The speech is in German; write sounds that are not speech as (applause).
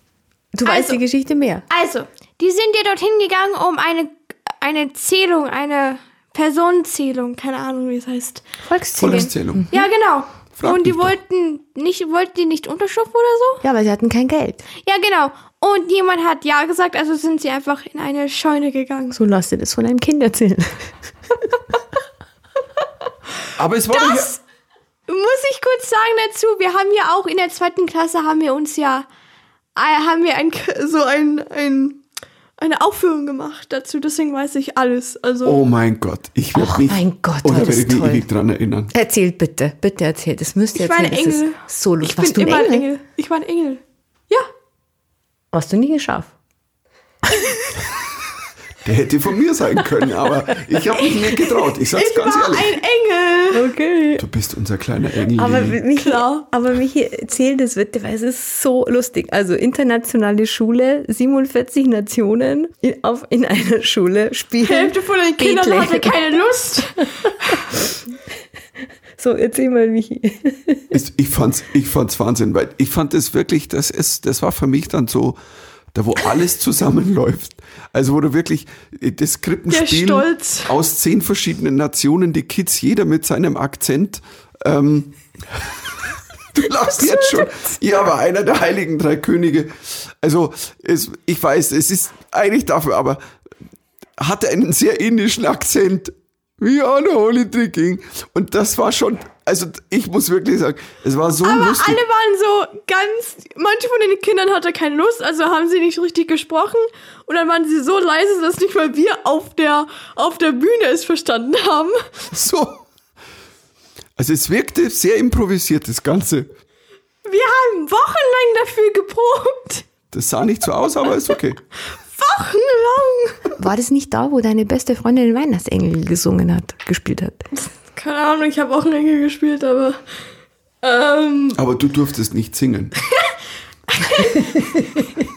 Du weißt Also- die Geschichte mehr. Also, die sind ja dorthin gegangen, um eine, eine Zählung, eine Personenzählung, keine Ahnung, wie es heißt. Volkszählung. Volkszählung. Ja, genau. Frag und die mich doch. wollten nicht, wollten die nicht unterschlupfen oder Ja, aber sie hatten kein Geld. so? Ja, genau. Und jemand hat ja gesagt, also sind sie einfach in eine Scheune gegangen. So lass dir das von einem Kind erzählen. Aber es war doch Das muss ich kurz sagen dazu. Wir haben ja auch in der zweiten Klasse haben wir uns ja äh, haben wir ein, (laughs) so ein, ein, eine Aufführung gemacht dazu. Deswegen weiß ich alles. Also Oh mein Gott, ich Ach, werde mich. Oh mein Gott, oder war das werde ich mich toll. ewig dran erinnern. Erzählt bitte, bitte erzählt. Das müsst ihr ich war ein erzählen. Das Engel. ist so lustig. ich Warst Oh, du bin ein immer Engel? ein Engel. Ich war ein Engel. Ja. Warst du nie geschafft? Der hätte von mir sein können, aber ich habe mich nicht getraut. Ich sag's Ich ganz war ehrlich. ein Engel. Okay. Du bist unser kleiner Engel. Aber Lilly. Michi, Klar. aber Michi, erzähl das bitte, weil es ist so lustig. Also internationale Schule, 47 Nationen in, auf, in einer Schule spielen. Die Hälfte von den Kindern Bethlehem. hatte keine Lust. So, erzähl mal, Michi. Ist- ich fand's, ich fand's Wahnsinn, weil ich fand es wirklich, das ist, das war für mich dann so, da wo alles zusammenläuft. Also wo du wirklich äh, das Krippenspiel Stolz. aus zehn verschiedenen Nationen, die Kids, jeder mit seinem Akzent. Ähm, du lachst jetzt schon. Ja, aber einer der heiligen drei Könige. Also es, ich weiß, es ist eigentlich dafür, aber hatte einen sehr indischen Akzent. We are the holy drinking. Und das war schon, also ich muss wirklich sagen, es war so Aber lustig. alle waren so ganz. Manche von den Kindern hatte keine Lust, also haben sie nicht richtig gesprochen. Und dann waren sie so leise, dass nicht mal wir auf der, auf der Bühne es verstanden haben. (laughs) So. Also es wirkte sehr improvisiert, das Ganze. Wir haben wochenlang dafür geprobt. Das sah nicht so aus, aber ist okay. Wochenlang. War das nicht da, wo deine beste Freundin den Weihnachtsengel gesungen hat, gespielt hat? Keine Ahnung, ich habe Wochenende gespielt, aber. Ähm, Aber du durftest nicht singen.